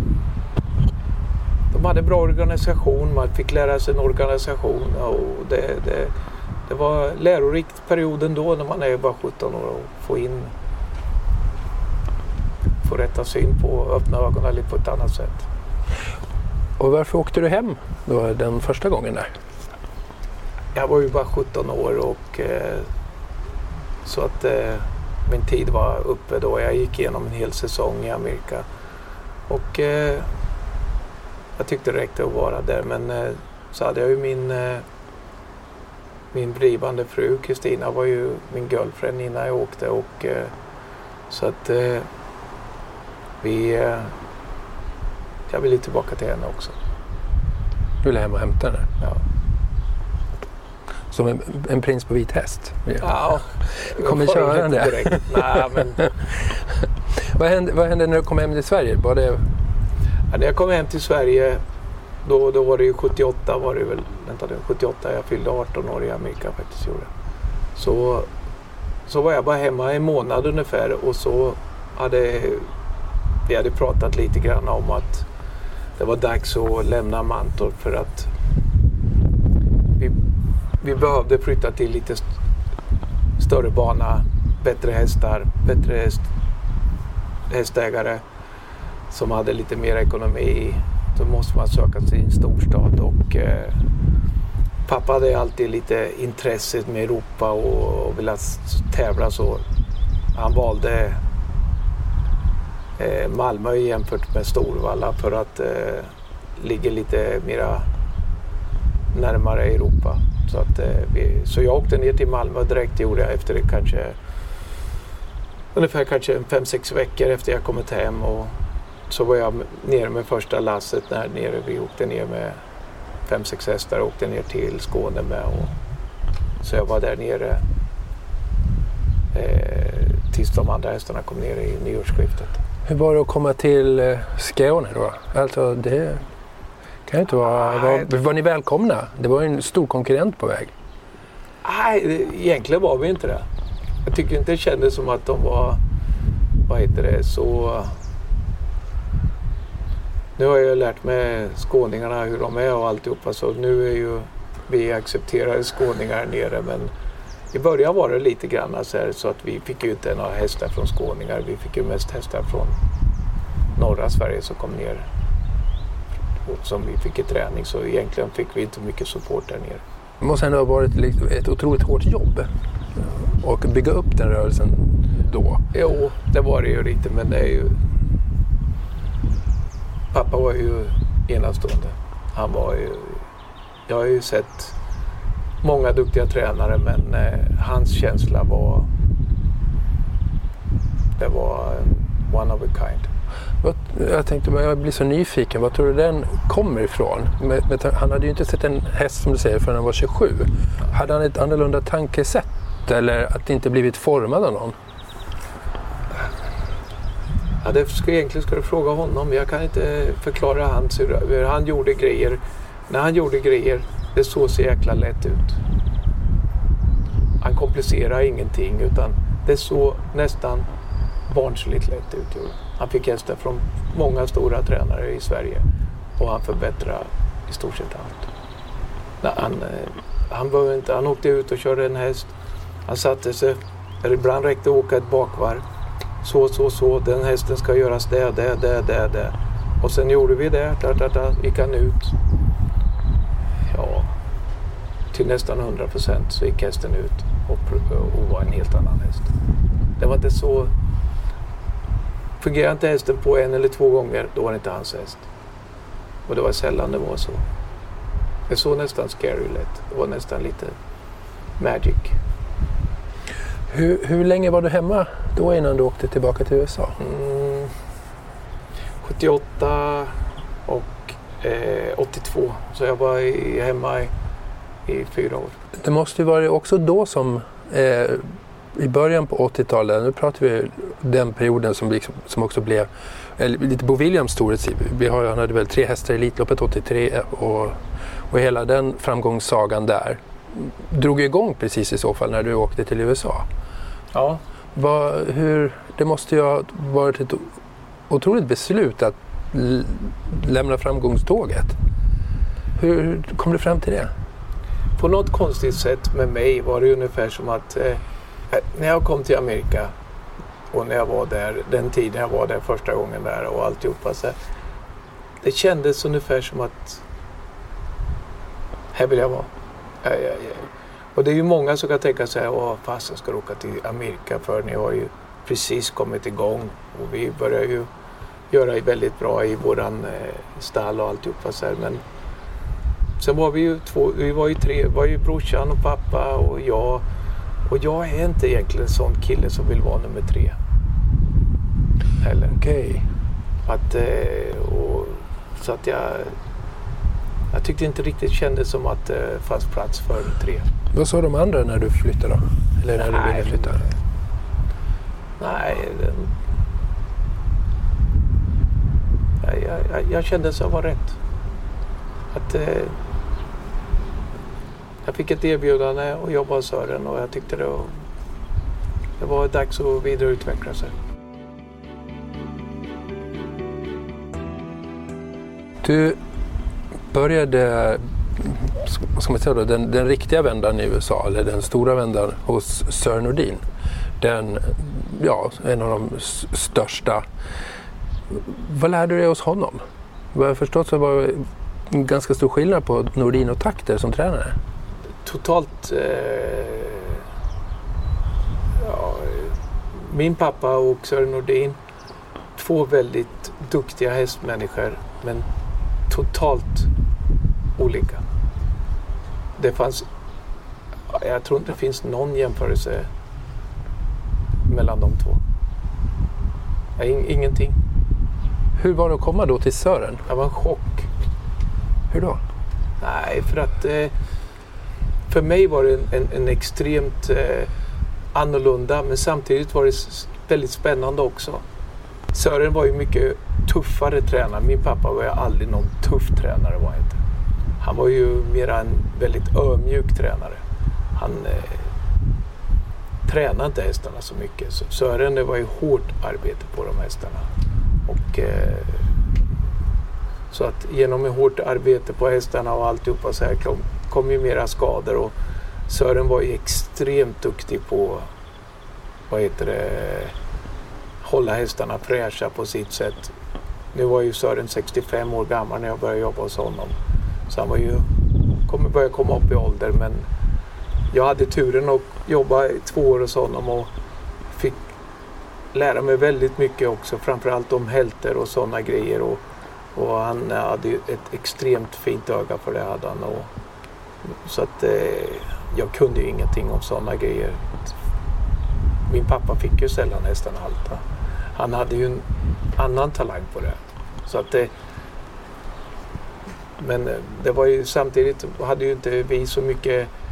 de hade bra organisation, man fick lära sig en organisation och det, det, det var lärorikt perioden då när man är bara 17 år och få in få rätta syn på och öppna ögonen lite på ett annat sätt. Och varför åkte du hem då den första gången där? Jag var ju bara 17 år och eh, så att eh, min tid var uppe då. Jag gick igenom en hel säsong i Amerika. Och eh, jag tyckte det räckte att vara där. Men eh, så hade jag ju min, eh, min blivande fru Kristina var ju min girlfriend innan jag åkte. Och, eh, så att vi... Eh, jag ville tillbaka till henne också. Du ville hem och hämta henne? Ja. Som en, en prins på vit häst? Ja, Kommer det var köra inte det? direkt. Nej, men Vad, hände, vad hände när du kom hem till Sverige? Var det... Ja, när jag kom hem till Sverige då, då var det ju 78 var det väl. Vänta nu, 78. Jag fyllde 18 år i Amerika faktiskt. Gjorde. Så, så var jag bara hemma en månad ungefär och så hade vi hade pratat lite grann om att det var dags att lämna Mantorp för att vi, vi behövde flytta till lite st- större bana, bättre hästar, bättre häst, hästägare som hade lite mer ekonomi. Då måste man söka sig i en storstad och eh, pappa hade alltid lite intresse med Europa och, och ville tävla så. Han valde Eh, Malmö jämfört med Storvalla för att eh, ligga lite mera närmare Europa. Så, att, eh, vi, så jag åkte ner till Malmö direkt gjorde jag efter kanske ungefär kanske en fem, sex veckor efter jag kommit hem och så var jag nere med första lasset där nere. Vi åkte ner med fem, sex hästar och åkte ner till Skåne med. Och, så jag var där nere eh, tills de andra hästarna kom ner i nyårsskiftet. Hur var det att komma till eh, Skåne då? Alltså det kan ju inte vara... Var, var ni välkomna? Det var ju en stor konkurrent på väg. Nej, egentligen var vi inte det. Jag tycker inte det kändes som att de var, vad heter det, så... Nu har jag lärt mig skåningarna hur de är och alltihopa så nu är ju vi accepterade skåningar nere men I början var det lite grann så, här, så att vi fick ju inte några hästar från skåningar. Vi fick ju mest hästar från norra Sverige som kom ner. Och som vi fick i träning. Så egentligen fick vi inte mycket support där nere. Det måste ändå ha varit ett otroligt hårt jobb och bygga upp den rörelsen då. Jo, det var det ju lite men det är ju... Pappa var ju enastående. Han var ju... Jag har ju sett många duktiga tränare men eh, hans känsla var... Det var one of a kind. Jag tänkte, jag blir så nyfiken. Vad tror du den kommer ifrån? Han hade ju inte sett en häst som du säger förrän han var 27. Hade han ett annorlunda tankesätt eller att det inte blivit formad av någon? Ja, det ska, egentligen ska du fråga honom. Jag kan inte förklara hans, hur han gjorde grejer. När han gjorde grejer, det såg så jäkla lätt ut. Han komplicerade ingenting utan det såg nästan barnsligt lätt ut. Han fick hästar från många stora tränare i Sverige och han förbättrade i stort sett allt. Han, eh, han, inte, han åkte ut och körde en häst. Han satte sig, eller ibland räckte åka ett bakvarv. Så, så, så, den hästen ska göras det, det, det, det, det. Och sen gjorde vi det, da, da, da, gick han ut. Till nästan 100 procent så gick hästen ut och, och var en helt annan häst. Det var inte så Fungerar inte hästen på en eller två gånger, då var det inte hans häst. Och det var sällan det var så. Det såg nästan scary lätt. Det var nästan lite magic. Hur, hur länge var du hemma då innan du åkte tillbaka till USA? Mm, 78 och eh, 82. Så jag var i, hemma i, i, fyra år. Det måste ju vara också då som eh, i början på 80-talet, nu pratar vi den perioden som, liksom, som också blev lite Bo Williams storhetstid. Vi har, han hade väl tre hästar i Elitloppet 83 och, och hela den framgångssagan där drog igång precis i så fall när du åkte till USA. Ja. Vad, hur, det måste ju ha varit ett otroligt beslut att lämna framgångståget. Hur kom du fram till det? På något konstigt sätt med mig var det ungefär som att eh, eh, när jag kom till Amerika och när jag var där, den tiden jag var där första gången där och alltihopa. Så det kändes ungefär som att här vill jag vara. Ja, ja, ja. Och det är ju många som kan tänka sig, åh fasen ska du åka till Amerika för ni har ju precis kommit igång och vi börjar ju göra väldigt bra i våran eh, stall och alltihopa så här. Men sen var vi ju två, vi var ju tre, var ju brorsan och pappa och jag och jag är inte egentligen en sån kille som vill vara nummer tre. Heller. Okej. Okay. Att, eh, och, så att jag... Jag tyckte inte riktigt kändes som att det fanns plats för tre. Vad sa de andra när du flyttade då? Eller när nej, du ville flytta? Nej, den, jag, jag, jag kände så var rätt. Att... Jag fick ett erbjudande att jobba hos Sören och jag tyckte det var, det var dags att vidareutveckla sig. Du började, vad ska man säga då, den, den riktiga vändan i USA, eller den stora vändan hos Sören Nordin. Den, ja, en av de största. Vad lärde du dig hos honom? Vad jag förstått så var det en ganska stor skillnad på Nordin och Takter som tränare totalt... Eh, ja, min pappa och Sören Nordin, två väldigt duktiga hästmänniskor men totalt olika. Det fanns... Jag tror inte det finns någon jämförelse mellan de två. Ingenting. Hur var det att komma då till Sören? Det var en chock. Hur då? Nej, för att eh, för mig var det en, en extremt eh, annorlunda men samtidigt var det väldigt spännande också. Sören var ju mycket tuffare tränare. Min pappa var ju aldrig någon tuff tränare. Var inte. Han var ju mera en väldigt ödmjuk tränare. Han eh, tränade inte hästarna så mycket. Så Sören det var ju hårt arbete på de hästarna. Och, eh, så att genom hårt arbete på hästarna och alltihopa så här kom, kom ju mera skador och Sören var ju extremt duktig på vad heter det, hålla hästarna fräscha på sitt sätt. Nu var ju Sören 65 år gammal när jag började jobba hos honom. Så han var ju, kommer börja komma upp i ålder men jag hade turen att jobba i två år hos honom och fick lära mig väldigt mycket också. Framförallt om hälter och sådana grejer. Och, och han hade ju ett extremt fint öga för det hade han. Och, så att eh, jag kunde ju ingenting om sådana grejer. Min pappa fick ju sällan hästarna halta. Han hade ju en annan talang på det. Så att det, men eh, det var ju samtidigt hade ju inte vi så mycket